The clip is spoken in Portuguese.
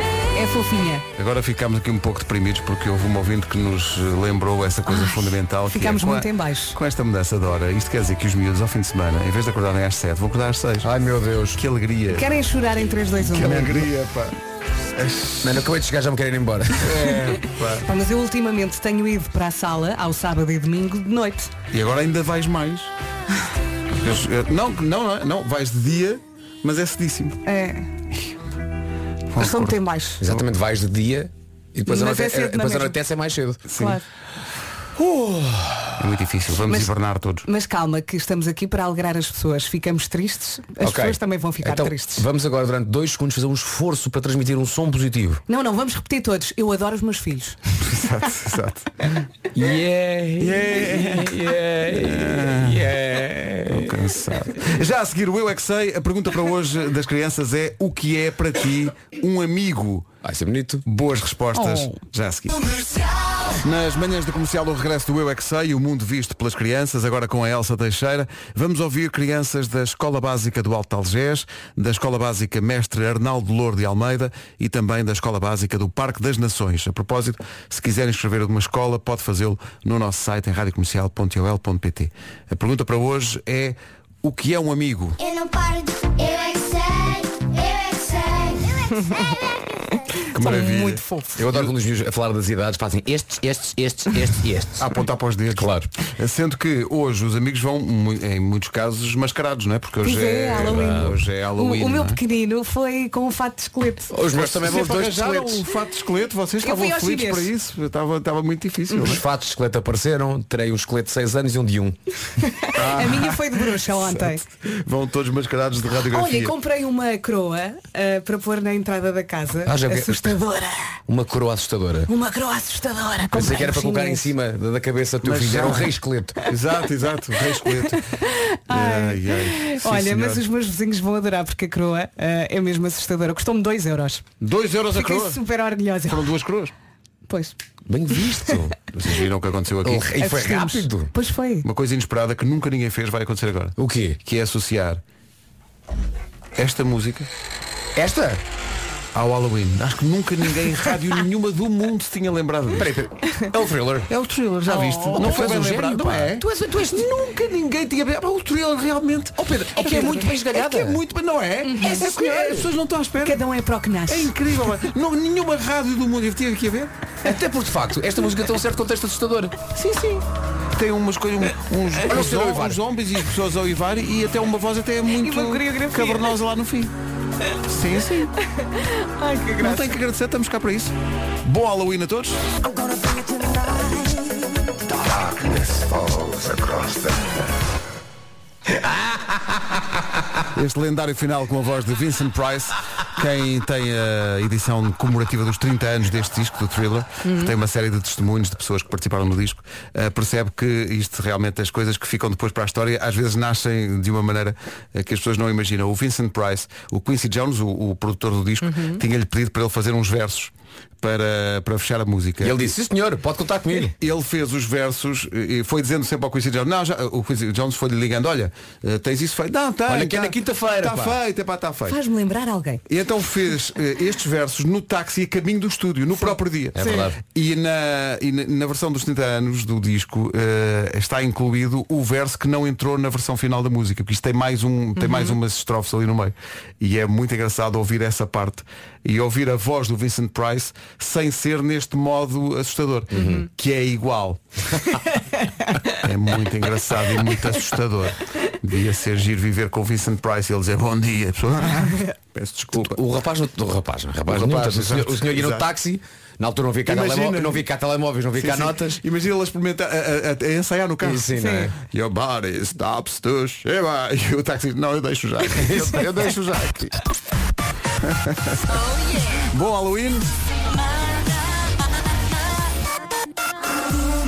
É fofinha. Agora ficámos aqui um pouco deprimidos porque houve um ouvinte que nos lembrou essa coisa fundamental. que ficámos é com muito a- em baixo. Com esta mudança de hora, isto quer dizer que os miúdos ao fim de semana, em vez de acordarem às 7, vão acordar às 6. Ai meu Deus. Que alegria. Querem chorar em um. 3, 2, 1. alegria, pá. Mano, acabei de chegar, já me quero ir embora. Pá, Mas eu ultimamente tenho ido para a sala ao sábado e domingo de noite. E agora ainda vais mais. Eu- eu- não, não, não, não, vais de dia, mas é cedíssimo. É, mas são muito em baixo. Exatamente, vais de dia e depois, Mas é anoite- cedo na depois mesma. anoitece é mais cedo. Claro. É muito difícil, vamos Mas- hibernar todos. Mas calma, que estamos aqui para alegrar as pessoas. Ficamos tristes, as Ok. pessoas também vão Tá ficar então, tristes. Vamos agora durante dois segundos fazer um esforço para transmitir um som positivo. Não, não, vamos repetir todos. Eu adoro os meus filhos. exato, exato. Yeah, yeah, yeah, yeah. Estou cansado. Já a seguir o Eu é que sei, a pergunta para hoje das crianças é o que é para ti um amigo? Vai ser bonito. Boas respostas Oh. já a seguir. Nas manhãs do comercial o regresso do Eu é que sei, o mundo visto pelas crianças, agora com a Elsa Teixeira, vamos ouvir crianças da Escola Básica do Alto Algés, da Escola Básica Mestre Arnaldo Lourdes de Almeida e também da Escola Básica do Parque das Nações. A propósito, se quiserem escrever de uma escola, pode fazê-lo no nosso site em radiocomercial.ol.pt. A pergunta para hoje é o que é um amigo? Eu não paro de... Eu é que sei, eu é que sei, eu é que sei. Que maravilha. muito fofos. Eu adoro quando os vídeos a falar das idades fazem estes, estes, estes, estes e estes. A apontar para os dedos. Claro. Sendo que hoje os amigos vão, mu- em muitos casos, mascarados, não é? Porque hoje Pois é, é, Halloween. hoje é O, Halloween. o meu não é? pequenino foi com um fato de esqueleto. Os meus também vão os Sempre dois de arranjaram esqueletos. o um fato de esqueleto, vocês Eu fui estavam ao felizes para chinês. isso. Estava, estava muito difícil. não Os é? fatos de esqueleto apareceram, terei um esqueleto de 6 anos e um de 1. A minha foi de bruxa ontem. Vão todos é? mascarados de radiografia. Olha, comprei uma croa ah, para pôr na entrada da casa. Ah, já assim, vi- assustadora. Uma coroa assustadora. Uma croa assustadora. com Pensei que era para peixinhos. colocar em cima da da cabeça do teu Mas filho. Era um já. rei esqueleto. Exato, exato, rei esqueleto. Ai, ai. Sim, Olha, senhor. mas os meus vizinhos vão adorar porque a croa ah, é mesmo assustadora. Custou-me 2 euros. Dois euros a Fiquei croa? super orgulhosa. Foram duas croas. Pois. Bem visto. Vocês viram o que aconteceu aqui? E foi assistimos. rápido. Pois foi. Uma coisa inesperada que nunca ninguém fez vai acontecer agora. O quê? Que é associar esta música Esta? ao Halloween. Acho que nunca ninguém em rádio nenhuma do mundo se tinha lembrado disso. Peraí, peraí. É o thriller. É o thriller, já viste? Não foi és bem um lembrado, gênio, não pá. é? Tu és, tu és nunca ninguém tinha Ah, o thriller realmente. Oh Pedro, é que é muito bem esgalhada. Uhum. É que é muito, mas não é? É, sim, porque senhor. as pessoas não estão à espera. Cada um é para o que nasce. É incrível, mano. não, nenhuma rádio do mundo eu tive que a ver. Até porque de facto, esta música tem um certo contexto assustador. Sim, sim. Tem umas coisas, um- uns, Olha o uns, senhor zom- Oivar. uns zombies e pessoas a uivar e até uma voz até é muito uma coreografia. cavernosa lá no fim. Sim, sim. Ai, que Não graça. tem que agradecer, estamos cá para isso. Bom Halloween a todos. Este lendário final com a voz de Vincent Price, quem tem a edição comemorativa dos 30 anos deste disco do Thriller, que tem uma série de testemunhos de pessoas que participaram do disco, eh, percebe que isto realmente as coisas que ficam depois para a história às vezes nascem de uma maneira eh, que as pessoas não imaginam. O Vincent Price, o Quincy Jones, o, o produtor do disco, tinha-lhe pedido para ele fazer uns versos para, para fechar a música. E ele disse, sim senhor, pode contar comigo. Ele fez os versos e e foi dizendo sempre ao Quincy Jones, não, já, o Quincy Jones foi-lhe ligando, olha, eh, tens isso feito? Não, tem, Olha que é tá- na quinta-feira, Está pá." feito, pá, está feito. Faz-me lembrar alguém. E então fez eh, estes versos no táxi a caminho do estúdio, no próprio dia. É Sim. verdade. E na, e na- na versão dos 30 anos do disco eh, está incluído o verso que não entrou na versão final da música, porque isto tem mais, um, Uhum. tem mais umas estrofes ali no meio. E é muito engraçado ouvir essa parte e ouvir a voz do Vincent Price sem ser neste modo assustador, Uhum. que é igual. É muito engraçado e muito assustador. Devia ser giro viver com o Vincent Price e ele dizer bom dia. A pessoa, "Ah, Peço desculpa. O rapaz, no, o rapaz, o O rapaz, rapaz, não, o, senhor, exato, o senhor ia no exato. táxi, na altura não havia cá, Imagina. telemóveis, não havia cá telemóveis, não havia cá Sim, sim. notas. Imagina ele a experimentar, a, a- a ensaiar no carro. Sim, sim, não é? Your body stops to shiver. E o táxi, não, eu deixo já. Eu, eu deixo já aqui. Bom Halloween.